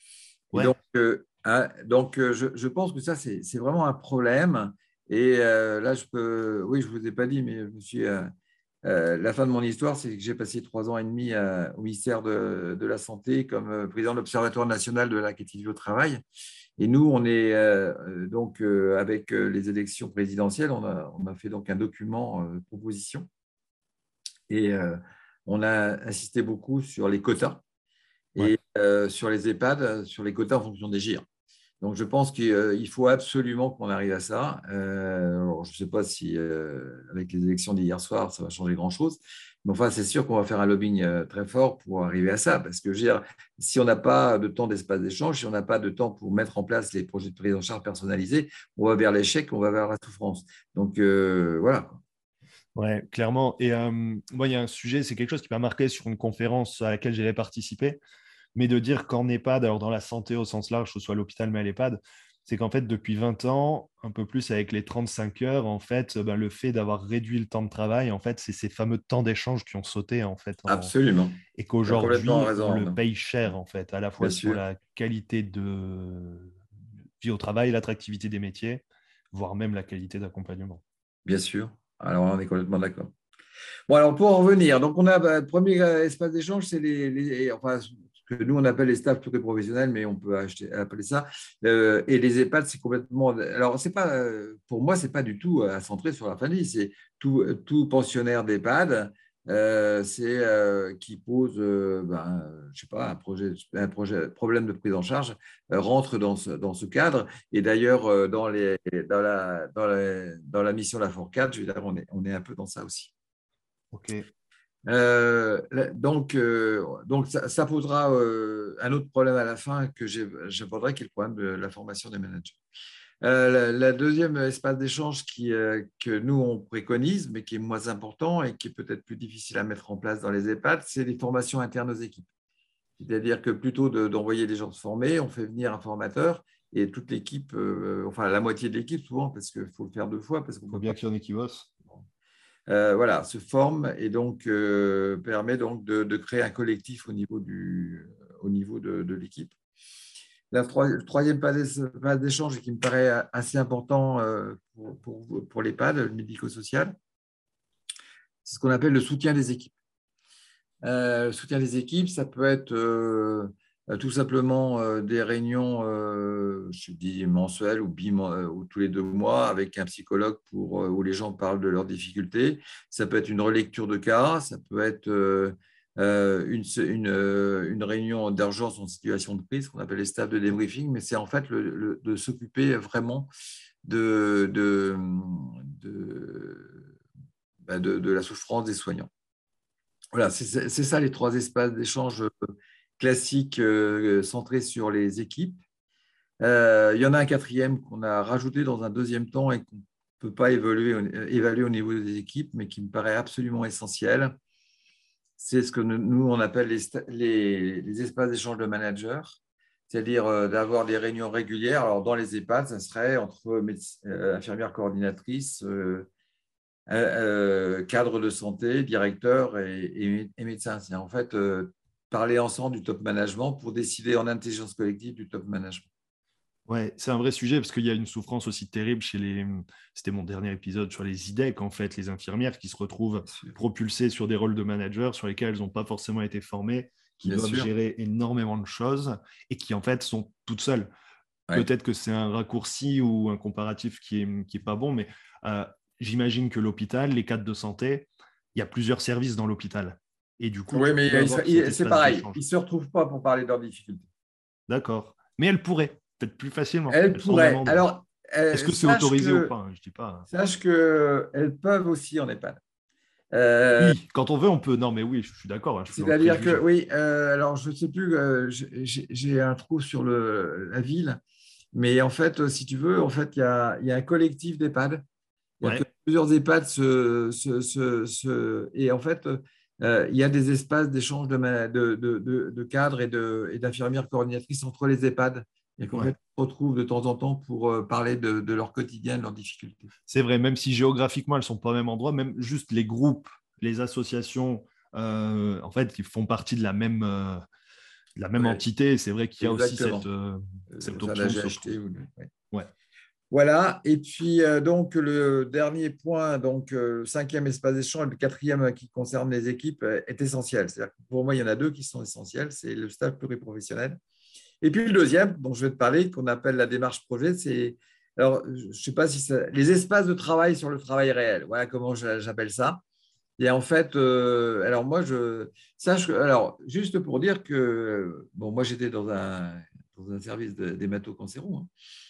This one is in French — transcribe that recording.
Donc, euh, hein, donc je, je, pense que ça, c'est vraiment un problème. Et là, je peux, oui, je ne vous ai pas dit, mais je me suis euh, la fin de mon histoire, c'est que j'ai passé trois ans et demi euh, au ministère de, la Santé comme euh, président de l'Observatoire national de la qualité au travail. Et nous, on est donc avec les élections présidentielles, on a, fait donc un document proposition et on a insisté beaucoup sur les quotas et sur les EHPAD, sur les quotas en fonction des GIR. Donc, je pense qu'il faut absolument qu'on arrive à ça. Euh, je ne sais pas si, euh, avec les élections d'hier soir, ça va changer grand-chose. Mais enfin, c'est sûr qu'on va faire un lobbying euh, très fort pour arriver à ça. Parce que, si on n'a pas de temps d'espace d'échange, si on n'a pas de temps pour mettre en place les projets de prise en charge personnalisés, on va vers l'échec, on va vers la souffrance. Donc, voilà. Oui, clairement. Et moi, il y a un sujet, c'est quelque chose qui m'a marqué sur une conférence à laquelle j'avais participé mais de dire qu'en EHPAD, alors dans la santé au sens large, que ce soit l'hôpital, mais à l'EHPAD, c'est qu'en fait, depuis 20 ans, un peu plus avec les 35 heures, en fait, ben, le fait d'avoir réduit le temps de travail, en fait, c'est ces fameux temps d'échange qui ont sauté, en fait. Absolument. Et qu'aujourd'hui, on le paye cher, en fait, à la fois sur la qualité de vie au travail, l'attractivité des métiers, voire même la qualité d'accompagnement. Bien sûr. Alors, on est complètement d'accord. Bon, alors pour en revenir, donc on a bah, le premier espace d'échange, c'est les, enfin, nous on appelle les staffs professionnels, mais on peut appeler ça. Euh, et les EHPAD, c'est complètement. Alors, c'est pas, pour moi, c'est pas du tout à centrer sur la famille. C'est tout, tout pensionnaire d'EHPAD. Euh, c'est euh, qui pose, ben, je sais pas, un projet, un problème de prise en charge rentre dans ce, dans ce cadre. Et d'ailleurs, dans, dans, la, dans, la, dans la mission La Fourcade, je veux dire, on est, on est un peu dans ça aussi. Ok. Euh, donc, euh, donc ça, posera euh, un autre problème à la fin que j'aborderai, qui est le problème de la formation des managers. la, deuxième espace d'échange que nous, on préconise, mais qui est moins important et qui est peut-être plus difficile à mettre en place dans les EHPAD, c'est les formations internes aux équipes. C'est-à-dire que plutôt d'envoyer des gens se former, on fait venir un formateur et toute l'équipe, enfin la moitié de l'équipe souvent, parce qu'il faut le faire deux fois. Parce faut bien qu'il y en ait qui bossent. Euh, voilà, se forme et donc euh, permet donc de, créer un collectif au niveau, du, au niveau de, l'équipe. Le troisième pas d'échange qui me paraît assez important euh, pour, pour, pour l'EHPAD, le médico-social, c'est ce qu'on appelle le soutien des équipes. le soutien des équipes, ça peut être tout simplement des réunions, je dis mensuelles ou, ou tous les deux mois avec un psychologue pour, où les gens parlent de leurs difficultés. Ça peut être une relecture de cas, ça peut être une, une, réunion d'urgence en situation de crise, qu'on appelle les staffs de débriefing, mais c'est en fait de s'occuper vraiment de, de, bah, de, de, la souffrance des soignants. Voilà, c'est ça les trois espaces d'échange classiques euh, centrés sur les équipes. Euh, il y en a un quatrième qu'on a rajouté dans un deuxième temps et qu'on ne peut pas évaluer, évaluer au niveau des équipes, mais qui me paraît absolument essentiel. C'est ce que nous, on appelle les, les, espaces d'échange de managers c'est-à-dire euh, d'avoir des réunions régulières. Alors, dans les EHPAD, ça serait entre infirmières coordinatrices, cadres de santé, directeurs et, médecins. C'est en fait parler ensemble du top management pour décider en intelligence collective du top management. Ouais, c'est un vrai sujet parce qu'il y a une souffrance aussi terrible chez les. C'était mon dernier épisode sur les IDEC, en fait, les infirmières qui se retrouvent propulsées sur des rôles de manager sur lesquels elles n'ont pas forcément été formées qui doivent gérer énormément de choses et qui en fait sont toutes seules. Peut-être que c'est un raccourci ou un comparatif qui n'est qui est pas bon, mais euh, j'imagine que l'hôpital, les cadres de santé, il y a plusieurs services dans l'hôpital. Et du coup, oui, mais c'est pareil, ils ne se retrouvent pas pour parler de leurs difficultés. D'accord. Mais elles pourraient, peut-être plus facilement. Elles, pourraient. Alors, est-ce que c'est autorisé ou pas hein, Je dis pas. Sache qu'elles peuvent aussi en EHPAD. Euh, oui, quand on veut, on peut. Non, mais oui, je suis d'accord. Hein, c'est-à-dire que, oui, euh, alors je ne sais plus, euh, j'ai un trou sur le, la ville, mais en fait, si tu veux, en fait, il y a, y a, un collectif d'EHPAD. Plusieurs EHPAD se, se, se, et en fait, il y a des espaces d'échange de, de, de, de, cadres et d'infirmières coordinatrices entre les EHPAD et qu'on retrouve de temps en temps pour euh, parler de, leur quotidien, de leurs difficultés. C'est vrai, même si géographiquement elles ne sont pas au même endroit, même juste les groupes, les associations, euh, en fait, qui font partie de la même, euh, la même entité. C'est vrai qu'il y a aussi cette, cette option. ouais. Voilà, et puis donc le dernier point, donc le cinquième espace d'échange, et le quatrième qui concerne les équipes est essentiel. C'est-à-dire pour moi, il y en a deux qui sont essentiels, c'est le staff pluriprofessionnel et puis le deuxième, dont je vais te parler, qu'on appelle la démarche projet, c'est alors je ne sais pas si ça, les espaces de travail sur le travail réel. Voilà comment j'appelle ça. Et en fait, euh, alors moi je sache alors juste pour dire que bon moi j'étais dans un dans un service d'hémato-cancéron, hein,